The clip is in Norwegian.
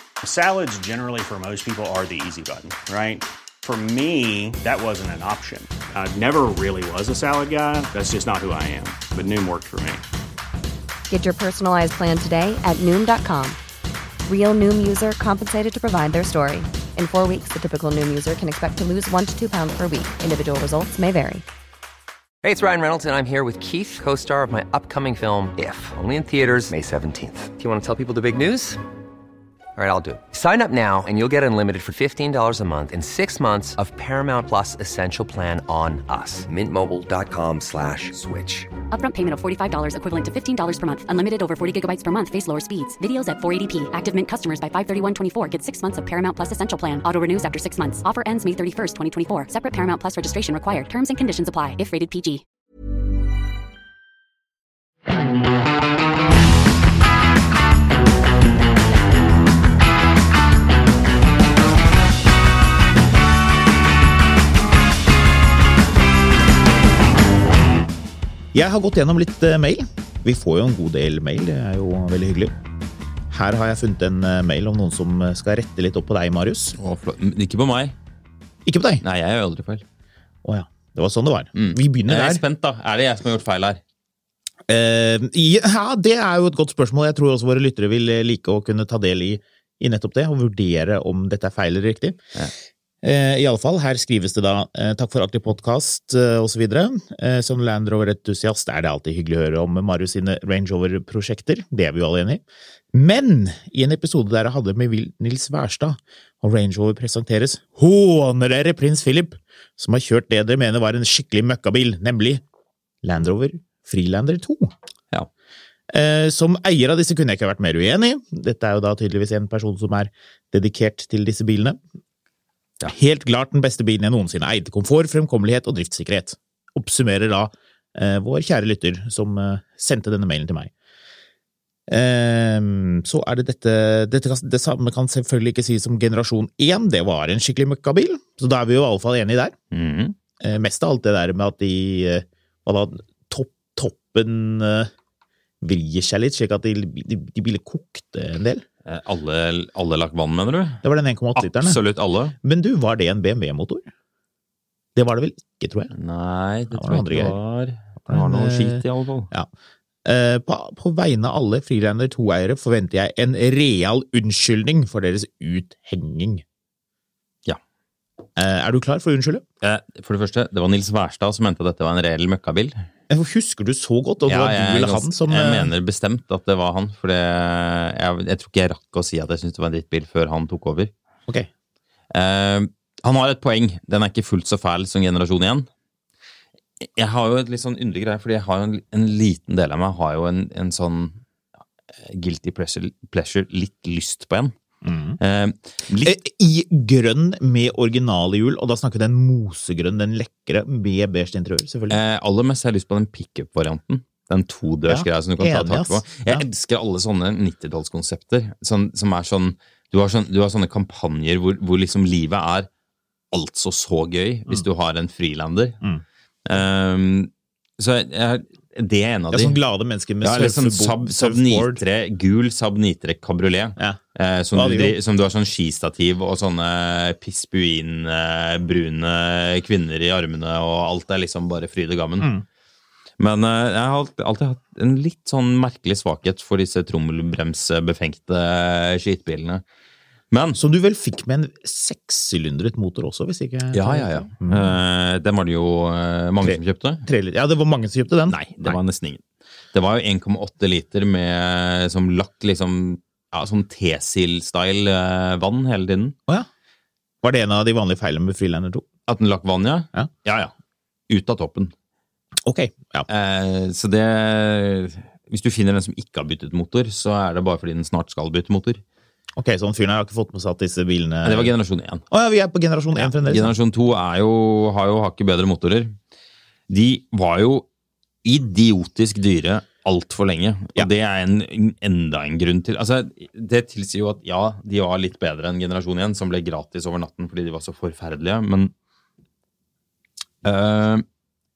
Salads, generally, for most people, are the easy button, right? For me, that wasn't an option. I never really was a salad guy. That's just not who I am. But Noom worked for me. Get your personalized plan today at Noom.com. Real Noom user compensated to provide their story. In four weeks, the typical Noom user can expect to lose one to two pounds per week. Individual results may vary. Hey, it's Ryan Reynolds, and I'm here with Keith, co star of my upcoming film, If, only in theaters, May 17th. Do you want to tell people the big news? All right, I'll do it. Sign up now and you'll get unlimited for $15 a month and six months of Paramount Plus Essential Plan on us. Mintmobile.com slash switch. Upfront payment of $45 equivalent to $15 per month. Unlimited over 40 gigabytes per month. Face lower speeds. Videos at 480p. Active Mint customers by 531.24 get six months of Paramount Plus Essential Plan. Auto renews after six months. Offer ends May 31st, 2024. Separate Paramount Plus registration required. Terms and conditions apply if rated PG. Jeg har gått gjennom litt eh, mail. Vi får jo en god del mail, det er jo veldig hyggelig. Her har jeg funnet en eh, mail om noen som skal rette litt opp på deg, Marius. Å, flott. Men Ikke på meg. Ikke på deg! Nei, jeg gjør aldri feil. Å ja. Det var sånn det var. Mm. Vi begynner Jeg er der. spent, da. Er det jeg som har gjort feil her? Eh, ja, det er jo et godt spørsmål. Jeg tror også våre lyttere vil eh, like å kunne ta del i, i nettopp det, og vurdere om dette er feil eller riktig. Ja. Eh, i alle fall, her skrives det da eh, 'Takk for alltid podkast' osv. Eh, som Land Rover-entusiast er det alltid hyggelig å høre om Marius sine Range Rover-prosjekter. Det er vi jo alle enig i. Men i en episode der jeg hadde med Vil- Nils Wærstad, og Range Rover presenteres, håner dere prins Philip, som har kjørt det dere mener var en skikkelig møkkabil, nemlig Land Rover Freelander 2. Ja. Eh, Som eier av disse kunne jeg ikke vært mer uenig i. Dette er jo da tydeligvis en person som er dedikert til disse bilene. Ja. Helt klart den beste bilen jeg noensinne har eid. Komfort, fremkommelighet og driftssikkerhet. Oppsummerer da eh, vår kjære lytter som eh, sendte denne mailen til meg. Ehm, så er det dette, dette kan, Det samme kan selvfølgelig ikke sies om generasjon 1. Det var en skikkelig møkkabil, så da er vi jo i alle fall enige der. Mhm. Eh, mest av alt det der med at de eh, hva da, topp, toppen eh, vrir seg litt, slik at de, de, de biler kokte en del. Eh, Alle, alle lakk vann, mener du? Det var den 1,8-literen. Absolutt alle? Men du, var det en BMW-motor? Det var det vel ikke, tror jeg. Nei, det var tror jeg andre ikke greier. var. Det var var en, noe eh, skit, i alle fall. Eh, På, på vegne av alle Freelander 2-eiere forventer jeg en real unnskyldning for deres uthenging. Ja. Eh, Er du klar for å unnskylde? Eh, For det første, det var Nils Wærstad som mente at dette var en reell møkkabil. Eh, Husker du så godt, og det Ja, var jeg er du eller gans- han som Jeg eh, mener bestemt at det var han, for det, jeg, jeg tror ikke jeg rakk å si at jeg syntes det var en drittbil før han tok over. Ok. Eh, han har et poeng. Den er ikke fullt så fæl som generasjon 1. Jeg har jo et litt sånn underlig greie, fordi jeg har jo en, en liten del av meg har jo en, en sånn eh, guilty pleasure, pleasure litt lyst på en. Mm. Eh, litt, Eh, I grønn med originale hjul, og da snakker vi den mosegrønn, den lekre, med beige interiør, selvfølgelig. eh, aller mest har jeg lyst på den pickup-varianten. Den todørsgreia som du kan ta enig, tak på. ass. Jeg Ja. elsker alle sånne 90-tallskonsepter sånn, som er sånn du har, sånn, du har sånne kampanjer hvor, hvor liksom livet er altså så gøy hvis du har en frilander. Mm. Um, så jeg, jeg, det er en av Ja, de. sånn glade mennesker med Ja, eller sånn surfebo- Saab, Saab surfboard. 93, gul Saab 93 kabriolet. Ja. Eh, som, Ja, du, det er jo- som du har sånn skistativ og sånne pispuin-brune kvinner i armene, og alt er liksom bare fryd og gammen. Mm. Men eh, jeg har alt- alltid hatt en litt sånn merkelig svakhet for disse trommelbremsebefengte skitbilene. Men Som du vel fikk med en sekssylindret motor også, hvis ikke Ja, ja, ja. Eh, den var det jo eh, mange Tre- som kjøpte. Tre liter. Ja, det var mange som kjøpte den. Nei, det var nesten ingen. Det var jo 1,8 liter med som lakk, liksom ja, sånn Tesil-style eh, vann hele tiden. Å ja. Var det en av de vanlige feilene med Freelander 2? At den lakk vann, ja? Ja. ja. ja. Ut av toppen. Ok, ja. Eh, så det Hvis du finner den som ikke har byttet motor, så er det bare fordi den snart skal bytte motor. Ok, så han fyren her har ikke fått med seg at disse bilene Nei, det var generasjon 1. Å ja, vi er på generasjon 1 fremdeles. Generasjon 2 er jo, har jo hakket bedre motorer. De var jo idiotisk dyre altfor lenge, og Ja. det er en, en- enda en grunn til altså, Det tilsier jo at ja, de var litt bedre enn generasjon 1, som ble gratis over natten fordi de var så forferdelige, men øh, eh,